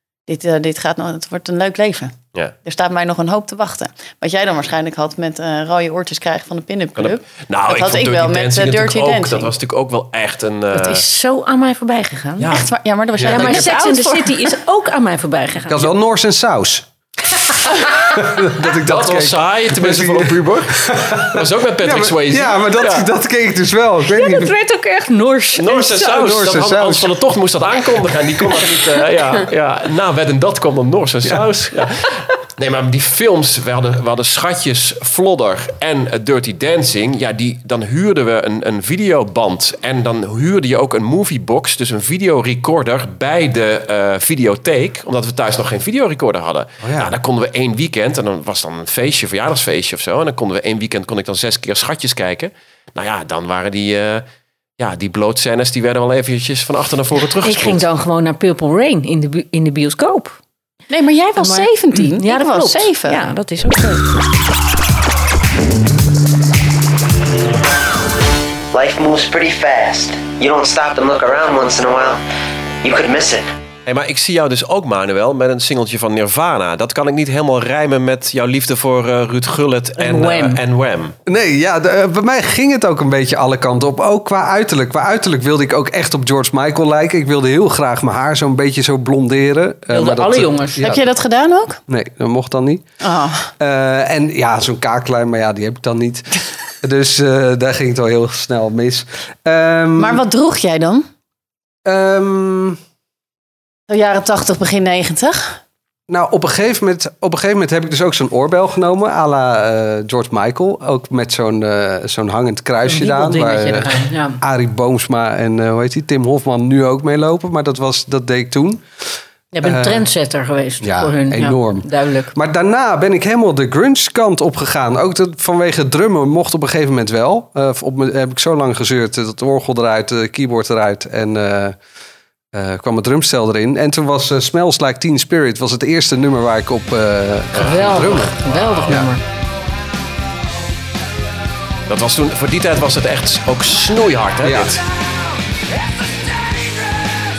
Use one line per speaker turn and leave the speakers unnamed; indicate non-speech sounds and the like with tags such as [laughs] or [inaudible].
dit, eh, dit gaat, nog- het wordt een leuk leven.
Ja.
Er staat mij nog een hoop te wachten. Wat jij dan waarschijnlijk had met eh, rode oortjes krijgen van de pin-up
Kan
club.
dat- Nou,
dat
ik
had
vond
ik
Dirty
wel met
Dancing
eh,
natuurlijk
Dirty
ook.
Dancing.
Dat was natuurlijk ook wel echt een... eh,
Het is zo aan mij voorbij gegaan.
Ja.
Echt waar? Ja, maar dat was
Ja,
jij
maar
dan te
Sex in
oud
the
voor.
City is ook aan mij voorbij
Ik
gegaan.
had wel Noors en Saus. dat ik
Dat
dat,
was
keek.
saai, tenminste voor een puber. Dat was ook met Patrick
ja, maar,
Swayze.
Ja, maar dat, dat keek ik dus wel. Ik weet
Ja,
niet.
dat werd ook echt Noors.
Noors en Saus.
Noors
dat
en
had
Saus.
Hans van der Tocht moest dat aankondigen. En die kon dat niet... eh, ja, ja, na Wedden Dat kwam dan Noors en Saus. Ja. Nee, maar die films... We hadden, we hadden Schatjes, Flodder en eh, Dirty Dancing. Ja, die, dan huurden we een, een videoband. En dan huurde je ook een moviebox. Dus een videorecorder bij de eh, videotheek. Omdat we thuis nog geen videorecorder hadden. Nou, dan konden we één weekend... En dan was dan een feestje, verjaardagsfeestje of zo. En dan konden we één weekend... kon ik dan zes keer Schatjes kijken. Nou ja, dan waren die... eh, ja, die blootscènes die werden wel eventjes van achter naar voren
Ik
teruggespoeld.
ging dan gewoon naar Purple Rain in de, bu- in de bioscoop.
Nee, maar jij was
Maar- Mm-hmm.
17.
Ja,
ik
dat
was
klopt.
7.
Ja, dat is ook zo.
Eh,
Life moves pretty fast. You don't stop and look around once in a while. You could miss it.
Hey, maar ik zie jou dus ook, Manuel, met een singeltje van Nirvana. Dat kan ik niet helemaal rijmen met jouw liefde voor eh, Ruud Gullet en
Wham.
eh, en Wham.
Nee, ja, de- eh, bij mij ging het ook een beetje alle kanten op. Ook qua uiterlijk. Qua uiterlijk wilde ik ook echt op George Michael lijken. Ik wilde heel graag mijn haar zo'n beetje zo blonderen. Eh, maar dat, eh, ja.
Heb jij dat gedaan ook?
Nee, dat mocht dan niet.
Oh.
Eh, en ja, zo'n kaaklijn, maar ja, die heb ik dan niet. dus eh, daar ging het wel heel snel mis. Ehm,
Maar wat droeg jij dan? De jaren 80, begin 90.
Nou, op een gegeven moment, op een gegeven moment heb ik dus ook zo'n oorbel genomen, à la eh, George Michael. Ook met zo'n eh, zo'n hangend kruisje
Zo'n
daar. Waar
wiebeldingetje
eh,
eraan, ja.
[laughs] Arie Boomsma en eh, hoe heet die, Tim Hofman nu ook mee lopen. Maar dat, was, dat deed ik toen.
Je bent een
Eh,
trendsetter geweest
ja,
voor hun. Ja,
enorm.
duidelijk.
Maar daarna ben ik helemaal de grunge kant opgegaan. Ook dat, vanwege drummen mocht op een gegeven moment wel. Eh, op mijn- heb ik zo lang gezeurd. eh, Dat orgel eruit, de keyboard eruit. En eh, eh, kwam het drumstel erin. En toen was eh, Smells Like Teen Spirit was het eerste nummer waar ik op eh ging drummen.
Geweldig. Geweldig nummer.
Dat was toen, voor die tijd was het echt ook snoeihard, hè? dit?